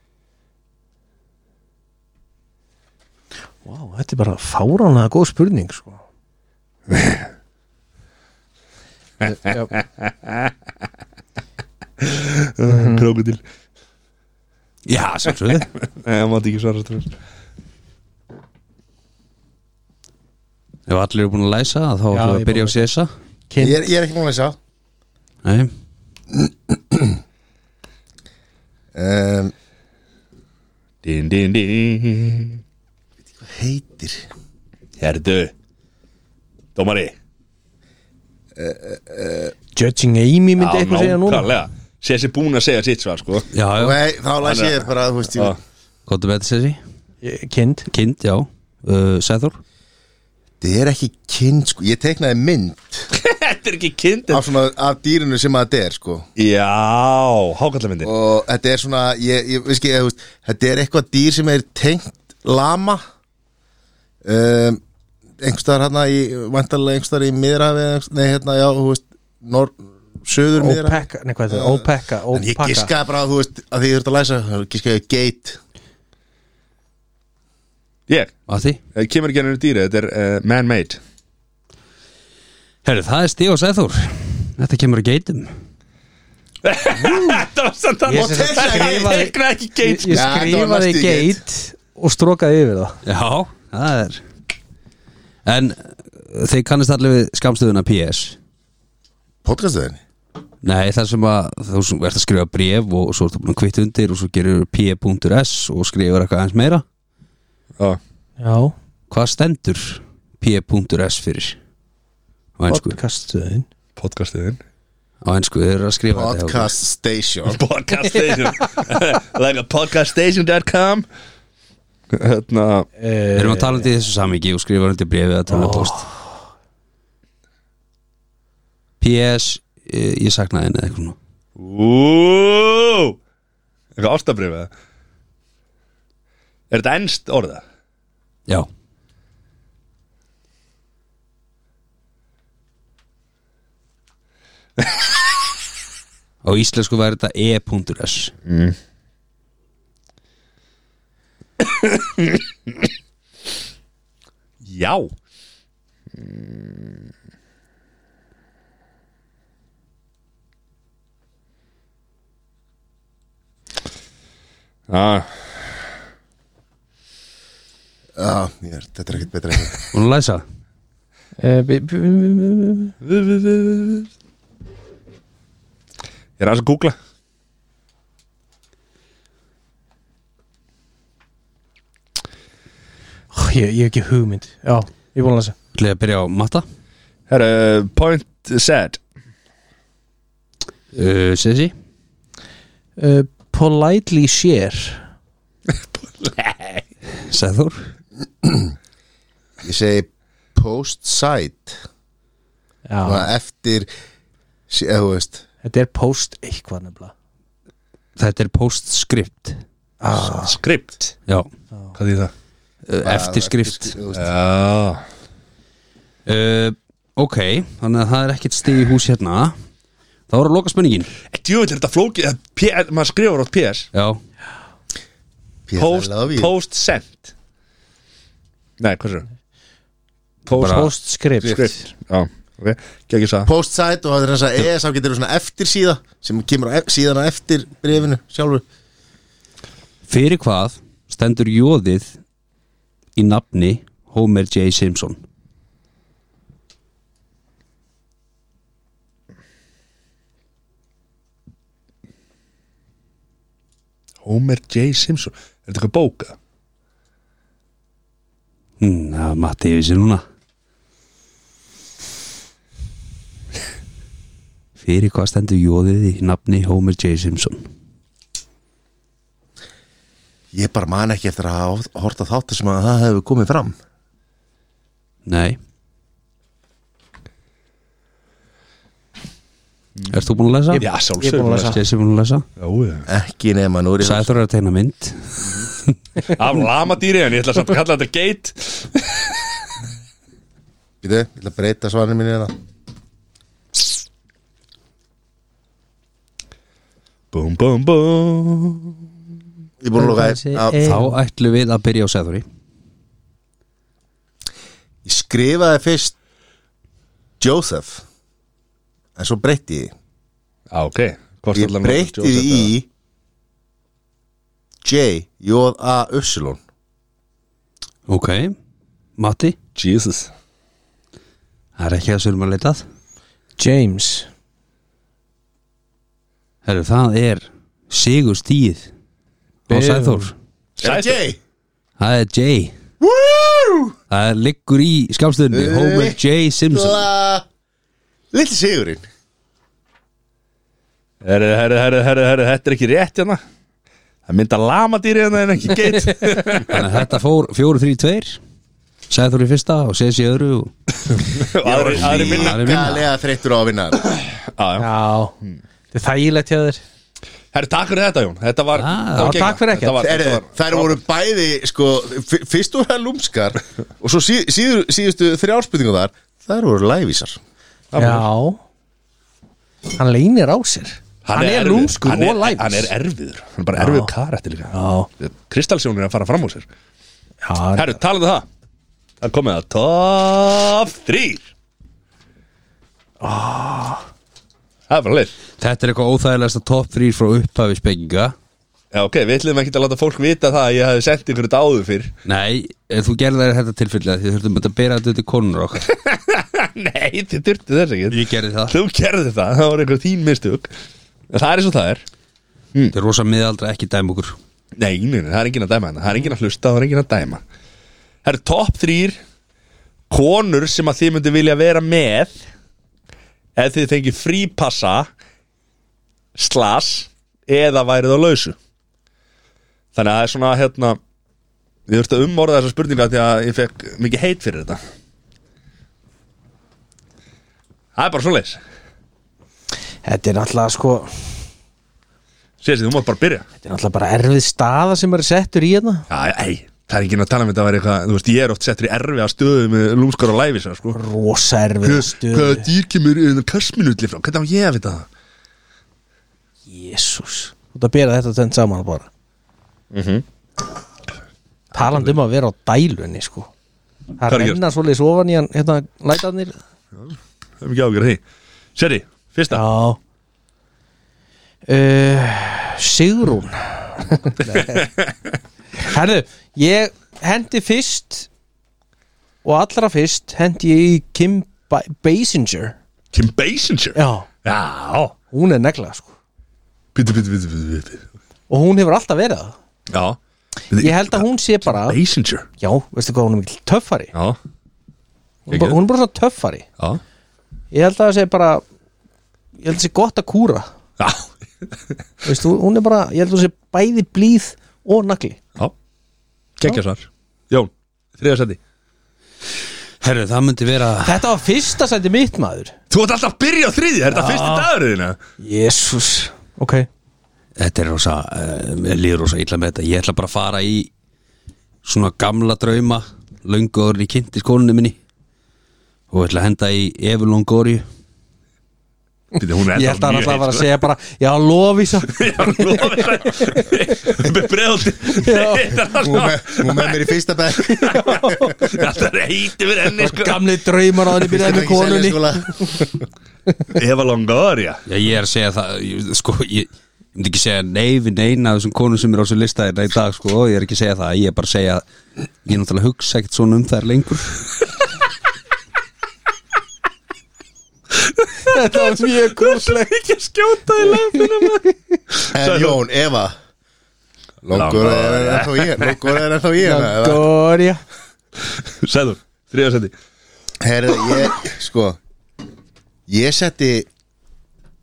Vá, þetta er bara fáránlega góð spurning sko. Já, Krókudil Já, sjálfsögðu Nei, það mátti ekki svara strax Ef allir eru búin að læsa það, þá Já, ætlum ég við að byrja á búin CSA ég, er, ég er ekki núl að lesa Nei, um, Din, din, din Heitir Herðu Dómari Judging Amy myndi eitthvað segja núna nákvæmlega Sér sér búin að segja sitt svar, sko já, já, Nei, þá læs ég þér bara, þú veist Já. ég gott að betur sér Ég- Kind Kind, já, uh, Sæður Þetta er ekki kynnt, sko Ég teiknaði mynd Þetta er ekki kind af, svona, af dýrinu sem að þetta er, sko Já, hákallamyndin Og þetta er svona, ég, ég veist ekki, þú veist Þetta er eitthvað dýr sem er tengt lama um, Einhverstaðar hérna í Vantarlega einhverstaðar í miðrafi eða einhvers- Nei, hérna, já, þú veist Norr, söður miðrafi Opeka, nei hvað er þetta, Opeka En ég Opeka giskaði bara, þú veist, að því ég þurfti að læsa Giskaði ég gate Ég, Mati það kemur ekki ennur dýri Þetta er uh, man-made Herru, það er Stíg og Sæþór Þetta kemur að geitum Þetta var samt að Ég sem sagt skrifaði- Tekna ekki Ég geit ég Já, þetta var skrifaði næstu í geit. geit og strókaði yfir það Já, það er En uh, þeir kannast allir við skamstöðuna PS Podcastuðinni? Nei, það sem að þú sem ert að skrifa bref og svo ertu búin að kvitt undir og svo gerir p.s og skrifur eitthvað aðeins meira Já, Já, Hvað stendur p.s fyrir? Á ennsku, podcastuðin podcastiðin á ennsku, þeir eru að skrifa þetta hjá okkur. Podcast Station Podcast Station Like a podcaststation.com Hérna Þeir eru að tala um þetta í þessu samingi og skrifa undir brefið að tala um post PS, eh, ég saknaði henni eða eitthvað nú Ú Eitthvað ástabrif eða Er þetta ennst orða? Já Á íslensku væri þetta e.s Já Já, Já, ég er, þetta er ekkert betra en ég. Hún er að læsa Eh, bi- bi- bi- bi- bi- bi- Ég er aðeins að googla Ó, Ég ég hef ekki hugmynd Já, ég er búin að lesa Ætlaði að byrja á matta Herru, point said uh, Sessi uh, Politely share Sæður Ég segi post site Já, Svona eftir sí- eða þú veist þetta er post eitthvað nefnilega Þetta er postscript Skript Já Ah. Hvað því það? uh, Eftirskrift þú veist, Já uh, Ok Þannig að það er ekkert stig í hús hérna Það voru að loka spenningin Djúvill er þetta flókið að P- Maður skrifur átt PS Já P.S. I Post, love you. post sent Nei, hvað sér? Post, Bara- Post script skrift Já, ok, geggjum það post site og það er þess að ES þá getur þú svona eftir síða sem kemur á ef- síðan á eftir brefinu sjálfur Fyrir hvað stendur jóðið í nafni Homer J. Simpson? Homer J. Simpson Er þetta eitthvað bóka? Hmm, Það er matti yfir sér núna Fyrir hvað stendur jóðið í nafni Homer J. Simpson? ég bara man ekki eftir að hafa horta þáttu sem að það hefur komið fram Nei Ert þú búin að lesa? Já, ég er sjálfsögur búin að lesa. Sessi búin að lesa? Já, ekki nema nú er ég Sæður er að teina mynd já Af lamadýri, en ég ætla samt að kalla þetta gate Bíddu, ég ætla að breyta svarinu mínu hérna Búm, búm, búm ég er búin að loka Þessi að ein- Þá ætlum við að byrja á Sæðuri ég skrifaði fyrst Joseph en svo breytti ég Já, Ah, ok Hvort ætlar því. ég hann að breytti djósa því í þetta? J, J, A, Upsilon Ok Matti, Jesus það er ekki það sem við erum að leitað James Herru, það er Sigur Stíð á Bum. Sæþór Er það J? Það er Jay Woo! Það er liggur í skamstöðinni Homer J. Simpson Lill Sigurinn Herru, herru, herru, herru, herru, þetta er ekki rétt hérna Það mynda lamadýri hérna en ekki gate Þannig að þetta fór 4-3-2 Sæþór í fyrsta og Sessi í öðru og Og aðri, aðri minna Aðrir vinna. Gælega þreyttur á að vinna þetta. Já, já. Já, þetta er þægilegt hjá þér Herru, takk fyrir þetta Jón Þetta var Já, þetta var Ah, já, takk geggjað. fyrir ekkert. Þetta var- Heyrðu, þetta var- Þær voru bæði sko, f- Fyrst voru það lúmskar Og svo síð, síður, síðustu þrjárspurningu þar Þær voru lævísar Já Hann leynir á sér Hann, er erfiður. lúmskur Hann er- og læmis Hann er erfiður, hann er bara erfiður karætti líka Já. Kristalsjón er að fara fram úr sér Já, hann- Herru, talaðu um það Það er komið að top 3 Ah. Það er bara leir Þetta er eitthvað óþægilegasta top 3 frá upphafi spenginga Já, ok, við ætlum ekki að láta fólk vita það að ég hafði sendt ykkur þetta áður fyrr Nei, ef þú gerðir þetta tilfellega því þurftum bara að bera þetta til konur okkar Nei, þið þurftu þess ekki Ég gerði það Þú gerði það, það var einhver þín mistök En Það er eins og það er Þetta er rosa miðaldra ekki dæm okkur Nei, nei, nei, það er enginn að dæma hana Það er enginn að hlusta, það er enginn að dæma Það eru topp þrýr Konur sem að þið myndi vilja vera með Ef þið fengi frípassa Slas Eða værið á lausu Þannig að það er svona hérna Við þurfum að umorða þessa spurninga Því að ég fekk mikið heit fyrir þetta Það er bara svoleiðis Þetta er náttúrulega sko Sér þú mátt bara byrja Þetta er náttúrulega bara erfið staða sem er settur í hérna Já, ei, það er ekki að tala um þetta að vera eitthvað Þú veist, ég er oft settur í erfiða stöðu með lúmskar og læfisa, sko Rosa erfið Hvaða stöð dýr kemur innan kassminutli frá? Hvernig á ég að vita það? Jésús Þú ert að bera þetta tönn saman bara talandi um að vera á dælunni sko það Hvað er að renna svolítið ofan í hann hérna lætarnir Það er ekki ágjörð því Seri, fyrsta já uh, Sigrún herðu ég hendi fyrst og allra fyrst hendi ég í Kim ba Basinger Kim Basinger já Já hún er negla sko Pítu, pítu, pítu, pítu, pítu og hún hefur alltaf verið það Já ég held að hún sé bara Basinger já veistu hvað hún er mikil töffari Já hún er bara- hún er bara svona töffari Já ég held að það sé bara ég held að það sé gott að kúra Já Veistu, hún er bara, ég held að hún sé bæði blíð og nagli Já Kekja svar Jón, þriða seti Herru, það myndi vera þetta var fyrsta sæti mitt maður Þú ert alltaf að byrja á þriði, er þetta fyrsti dagur þína? jésús ok, Þetta er rosa, uh, mér líður rosa illa með þetta Ég ætla bara að fara í svona gamla drauma löngu orðin í kynnti skólinni minni og ætla að henda í Evu Longóriu Býtu, hún er ég held að hann alltaf var að segja bara já, lofísa Sko, segja Með bregðaldi Já. Þetta er alltaf Hún með, hún með mér í fyrsta bekk Þetta er heiti við henni sko gamli draumar á henni byrjaði með konunni sko, Eva Longoria Já, ég er að segja það ég, sko, ég, ég myndi ekki segja nei við neina af þessum konum sem er á þessu lista hérna í dag sko, og ég er ekki að segja það, ég er bara að segja ég er náttúrulega að hugsa ekkert svona um þær lengur þetta var mjög kúrsleg Ekki að skjóta í lefnina maður En Jón, Eva Longur er ennþá ég Longur er ennþá ég eða? Doria Sæður, þriða seti Herðu, ég, sko Ég setti